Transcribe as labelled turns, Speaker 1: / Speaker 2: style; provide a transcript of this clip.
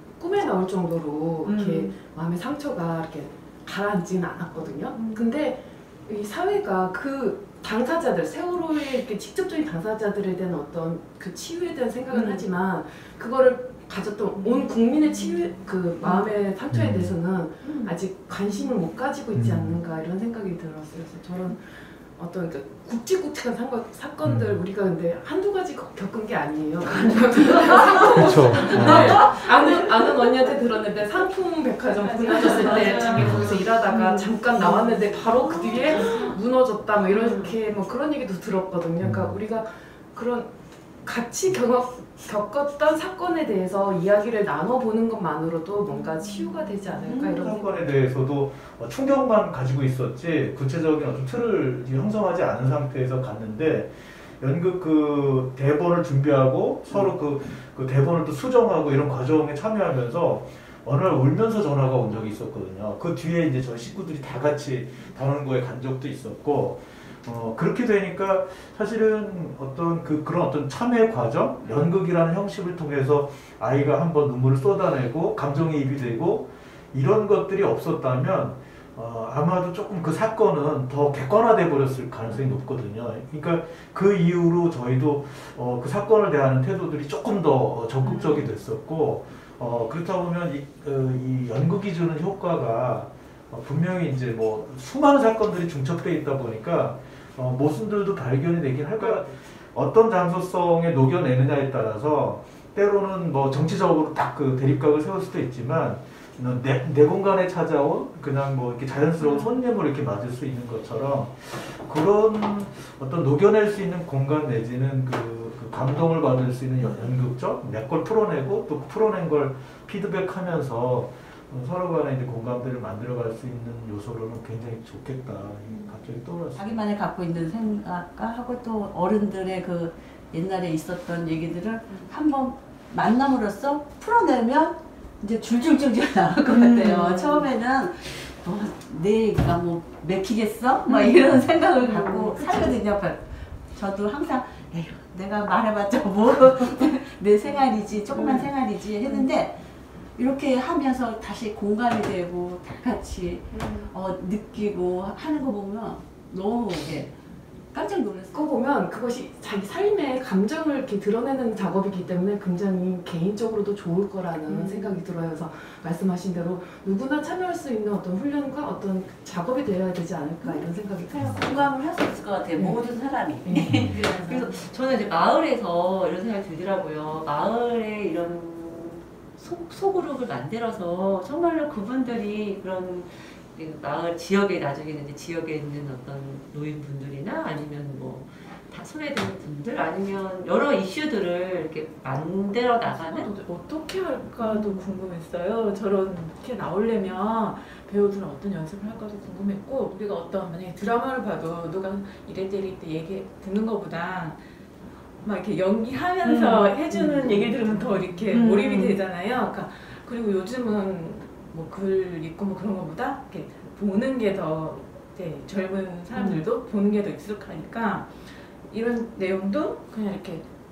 Speaker 1: 꿈에 나올 정도로 이렇게
Speaker 2: 음.
Speaker 1: 마음의 상처가 이렇게 가라앉지는 않았거든요.
Speaker 2: 음.
Speaker 1: 근데 이 사회가 그 당사자들 세월호의 이렇게 직접적인 당사자들에 대한 어떤 그 치유에 대한 생각은
Speaker 2: 음.
Speaker 1: 하지만 그거를 가졌던 온 국민의 치유 그 마음의 상처에
Speaker 3: 음.
Speaker 1: 대해서는
Speaker 2: 음.
Speaker 1: 아직 관심을 못 가지고 있지
Speaker 3: 음.
Speaker 1: 않는가 이런 생각이 들었어요. 그래서 저런 어떤 그 굵직굵직한 사건, 사건들
Speaker 3: 음.
Speaker 1: 우리가 근데 한두 가지 겪- 겪은 게 아니에요.
Speaker 3: 그렇죠.
Speaker 1: 아는 아는 언니한테 들었는데 상품 백화점 무너졌을 때 자기 거기서 일하다가 잠깐 나왔는데 바로 그 뒤에 무너졌다 뭐 이렇게 뭐 그런 얘기도 들었거든요. 그러니까 우리가 그런 같이 경험 겪었던 사건에 대해서 이야기를 나눠보는 것만으로도 뭔가 치유가 되지 않을까 이런 생각.
Speaker 4: 사건에 대해서도 어, 충격만 가지고 있었지 구체적인 어떤 틀을 형성하지 않은 상태에서 갔는데 연극 그 대본을 준비하고 서로 그, 그 대본을 또 수정하고 이런 과정에 참여하면서 어느 날 울면서 전화가 온 적이 있었거든요. 그 뒤에 이제 저희 식구들이 다 같이 단원고에 간 적도 있었고 어, 그렇게 되니까 사실은 어떤 그 그런 어떤 참여 과정, 연극이라는 형식을 통해서 아이가 한번 눈물을 쏟아내고 감정이입이 되고 이런 것들이 없었다면 어, 아마도 조금 그 사건은 더 객관화돼 버렸을 가능성이 높거든요. 그러니까 그 이후로 저희도 어, 그 사건을 대하는 태도들이 조금 더 어, 적극적이 됐었고 어, 그렇다 보면 이, 어, 이 연극이 주는 효과가 어, 분명히 이제 뭐 수많은 사건들이 중첩돼 있다 보니까 어, 모순들도 발견이 되긴 할 거야. 어떤 장소성에 녹여내느냐에 따라서 때로는 뭐 정치적으로 딱 그 대립각을 세울 수도 있지만 어, 내, 내 공간에 찾아온 그냥 뭐 이렇게 자연스러운 손님을 이렇게 맞을 수 있는 것처럼 그런 어떤 녹여낼 수 있는 공간 내지는 그, 그 감동을 받을 수 있는 연- 연극적 내 걸 풀어내고 또 풀어낸 걸 피드백하면서 어, 서로 간에 이제 공감대를 만들어갈 수 있는 요소로는 굉장히 좋겠다. 갑자기 떠올랐어요.
Speaker 5: 자기만이 갖고 있는 생각과 하고 또 어른들의 그 옛날에 있었던 얘기들을 한번 만남으로써 풀어내면 이제 줄줄줄줄 나올 것 같아요.
Speaker 2: 음.
Speaker 5: 처음에는 어, 내가 뭐 맥히겠어? 막 이런 생각을 갖고 살거든요. 저도 항상 에휴, 내가 말해봤자 뭐 내 생활이지 조그만 생활이지 했는데 이렇게 하면서 다시 공감이 되고 다 같이 어, 느끼고 하는 거 보면 너무 예, 깜짝 놀랐어요.
Speaker 1: 그거 보면 그것이 자기 삶의 감정을 이렇게 드러내는 작업이기 때문에 굉장히 개인적으로도 좋을 거라는
Speaker 2: 음.
Speaker 1: 생각이 들어요. 그래서 말씀하신 대로 누구나 참여할 수 있는 어떤 훈련과 어떤 작업이 되어야 되지 않을까 이런 생각이 들어요.
Speaker 5: 공감을 할 수 있을 것 같아요.
Speaker 1: 네.
Speaker 5: 모든 사람이.
Speaker 2: 그래서 저는 이제 마을에서 이런 생각이 들더라고요. 마을에 이런 소, 소그룹을 만들어서 정말로 그분들이 그런 그 마을 지역에 나중에는 이제 지역에 있는 어떤 노인분들이나 아니면 뭐 다 소외된 분들 아니면 여러 이슈들을 이렇게 만들어 나가는
Speaker 6: 어떻게 할까도 궁금했어요. 저렇게 나오려면 배우들은 어떤 연습을 할까도 궁금했고 우리가 어떤 만약에 드라마를 봐도 누가 이래저래 때 얘기 듣는 것보다 막 이렇게 연기하면서 해주는 얘기를 들으면 더 이렇게
Speaker 2: 음.
Speaker 6: 몰입이 되잖아요. 그러니까 그리고 요즘은 뭐 글 읽고 뭐 그런 것보다 이렇게 보는 게더 이제 젊은 사람들도 보는 게 더 익숙하니까 이런 내용도 그냥 이렇게